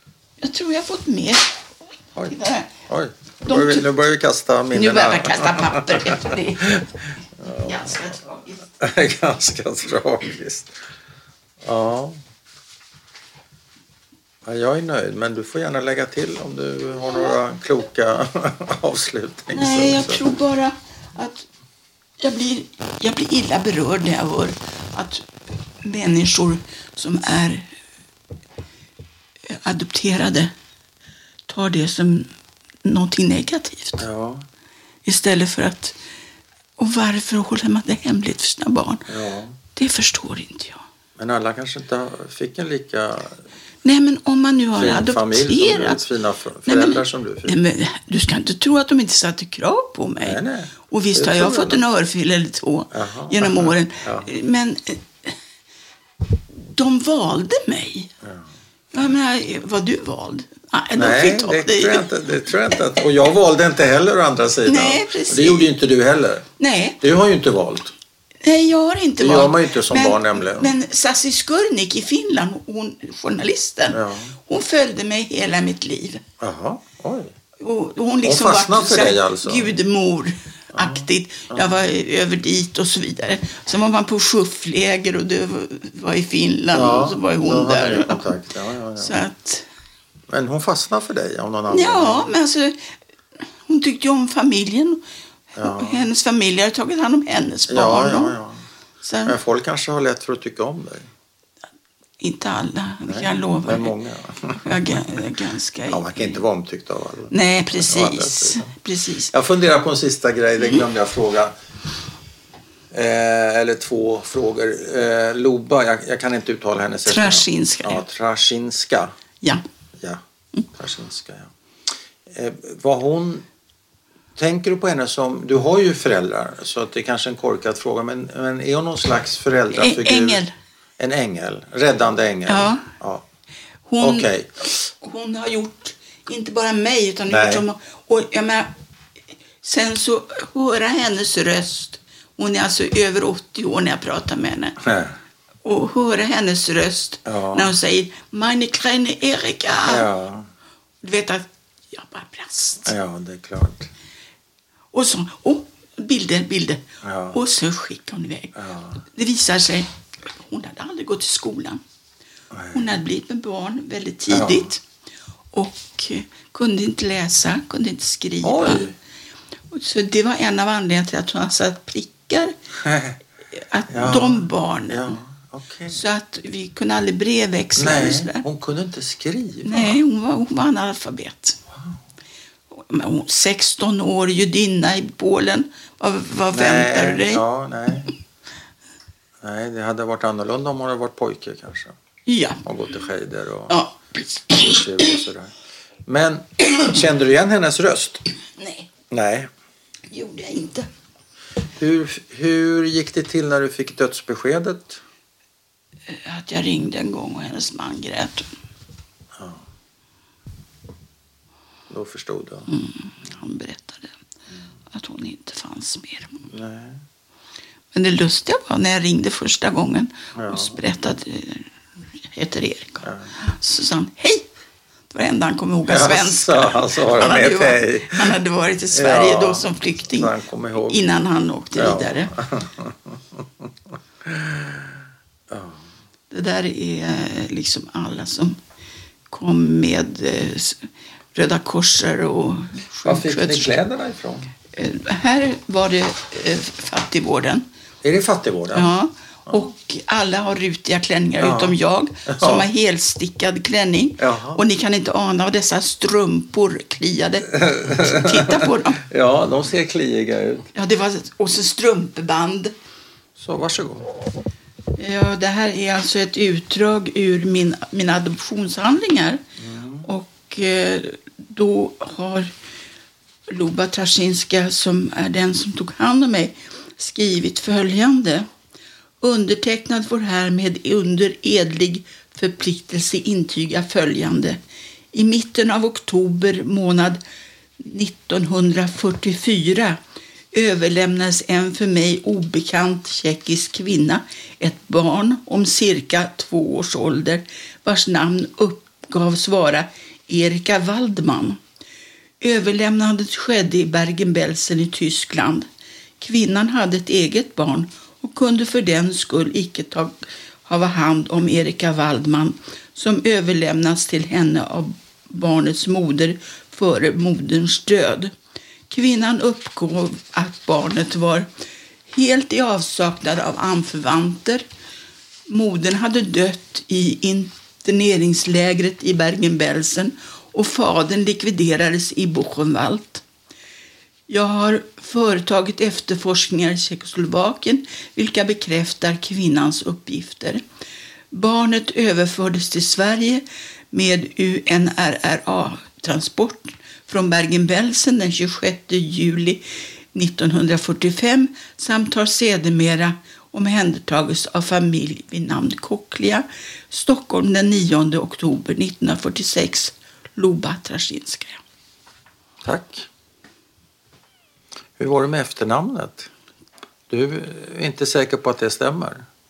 jag tror jag har fått med. Oj. Titta här. Oj. Nu De börjar vi, ty- nu börjar vi kasta minnena. Nu börjar jag kasta papper efter det. Ganska tragiskt. Ganska tragiskt. Ja. ja. Jag är nöjd, men du får gärna lägga till om du har några kloka avslutningar. Nej, jag tror bara att jag blir, jag blir illa berörd när jag hör att människor som är adopterade tar det som någonting negativt. Ja, Istället för att... Och varför håller man det hemligt för sina barn? ja. Det förstår inte jag. Men alla kanske inte fick en lika Nej, men om man nu har fin familj som du, adopterat... fina f- Nej, föräldrar men- som du fick. Nej, men du ska inte tro att de inte satte krav på mig. Nej, nej. Och visst Det har tror jag jag fått en örfil eller två Jaha. genom åren. Ja. Men eh, de valde mig. Jag menar, var du vald? Nej, de Nej, fick ta det dig. tror, jag inte, det tror jag inte. Att, och jag valde inte heller å andra sidan. Nej, Och precis. Det gjorde ju inte du heller. Nej, Du har ju inte valt. nej, jag har inte Det valt. gör man ju inte som men, barn nämligen. Men Sassi Skurnik i Finland, hon, journalisten, Ja. hon följde mig hela mitt liv. Jaha, oj. Och och hon liksom Hon fastnade vart för så här dig alltså? Gudmor-aktigt. Jag var över dit och så vidare. Sen var man på schuffläger och det var i Finland och så var ju då hon hade ni där. kontakt. Ja, ja, ja. Så att, Men hon fastnade för dig av någon anledning? ja, men alltså, hon tyckte ju om familjen. Hennes familj hade tagit hand om hennes Ja, barn. ja, ja. Så, Men folk kanske har lätt för att tycka om dig. inte alla, kan jag Men lovar. många. Jag är ga- jag är ganska... Ja, man kan inte vara omtyckt av alla. Nej, Å andra precis. sidan. precis. Jag funderar på en sista grej, det glömde jag fråga. Eh, eller två frågor. Eh, Loba, jag, jag kan inte uttala hennes efternamn. Trashinska. Ja, Trashinska. Ja. Ja, Trashinska, ja. Eh, var hon... Tänker du på henne som... Du har ju föräldrar, så att det är kanske är en korkad fråga. Men, men är hon någon slags föräldrafigur? Ä- ängel. En ängel. Räddande ängel. Ja. ja. Hon, Okej. hon har gjort, inte bara mig, utan Nej. gjort som, och jag menar, sen så höra hennes röst. Hon är alltså över 80 år när jag pratar med henne. Nej. Och höra hennes röst Ja. när hon säger Meine kleine Erika. Ja, Du vet att jag bara brast. ja, det är klart. Och så, och bilder, bilder. Ja. Och så skickade hon iväg. Ja. Det visar sig, hon hade aldrig gått i skolan. Hon hade blivit med barn väldigt tidigt. Och eh, kunde inte läsa, kunde inte skriva. Oj. Och Så det var en av anledningarna till att hon satt prickar att Ja. de barnen. Ja, okej. Så att vi kunde aldrig brevväxla. eller Nej, sådär. hon kunde inte skriva. Nej, hon var, hon var analfabet. Men hon, 16 år, judinna i Polen. Vad, vad väntar du dig? Ja. Ja, nej. nej, det hade varit annorlunda om hon hade varit pojke kanske. Ja. Och gått i skejder och tjuv och sådär. Men kände du igen hennes röst? Nej, Nej. det gjorde jag inte. Hur, hur gick det till när du fick dödsbeskedet? Att jag ringde en gång och hennes man grät. Då förstod du. Mm. Han berättade att hon inte fanns mer. Nej. Men det lustiga var när jag ringde första gången Ja. och så berättade, jag heter Erik. Ja. Så sa han hej. Det var det enda han kom ihåg av Jaså, svenskar. han sa det med hade ett varit, hej. han hade varit i Sverige Ja, då som flykting så han kom ihåg. innan han åkte Ja. vidare. Det där är eh, liksom alla som kom med eh, s- Röda korsare och Var fick ni sjuksköterskor. kläderna ifrån? Eh, Här var det eh, fattigvården. Är det fattigvården? Ja. Och alla har rutiga klänningar Ja. utom jag Ja. som har helstickad klänning. Jaha. Och ni kan inte ana vad dessa strumpor kliade. Titta på dem. Ja, de ser kliiga ut. Ja, det var, och så strumpband. Så varsågod. Ja, det här är alltså ett utdrag ur min, mina adoptionshandlingar. Mm. Och eh, då har Luba Trasinska, som är den som tog hand om mig, skrivit följande. Undertecknad får härmed under edlig förpliktelse intyga följande. I mitten av oktober månad 1944 överlämnades en för mig obekant tjeckisk kvinna ett barn om cirka två års ålder vars namn uppgavs vara Erika Waldman. Överlämnandet skedde i Bergen-Belsen i Tyskland. Kvinnan hade ett eget barn och kunde för den skull icke ta, hava hand om Erika Waldman som överlämnats till henne av barnets moder före moderns död. Kvinnan uppgav att barnet var helt i avsaknad av anförvanter. Modern hade dött i interneringslägret i Bergen-Belsen och fadern likviderades i Buchenwald. Jag har företagit efterforskningar i Tjeckoslovakien vilka bekräftar kvinnans uppgifter. Barnet överfördes till Sverige med UNRRA-transport från Bergen-Belsen den 26 juli 1945 samt har sedermera omhändertagits av familj vid namn Kocklia, Stockholm den 9 oktober 1946, Luba Trasinskaja. Tack. Hur var det med efternamnet? Du är inte säker på att det stämmer?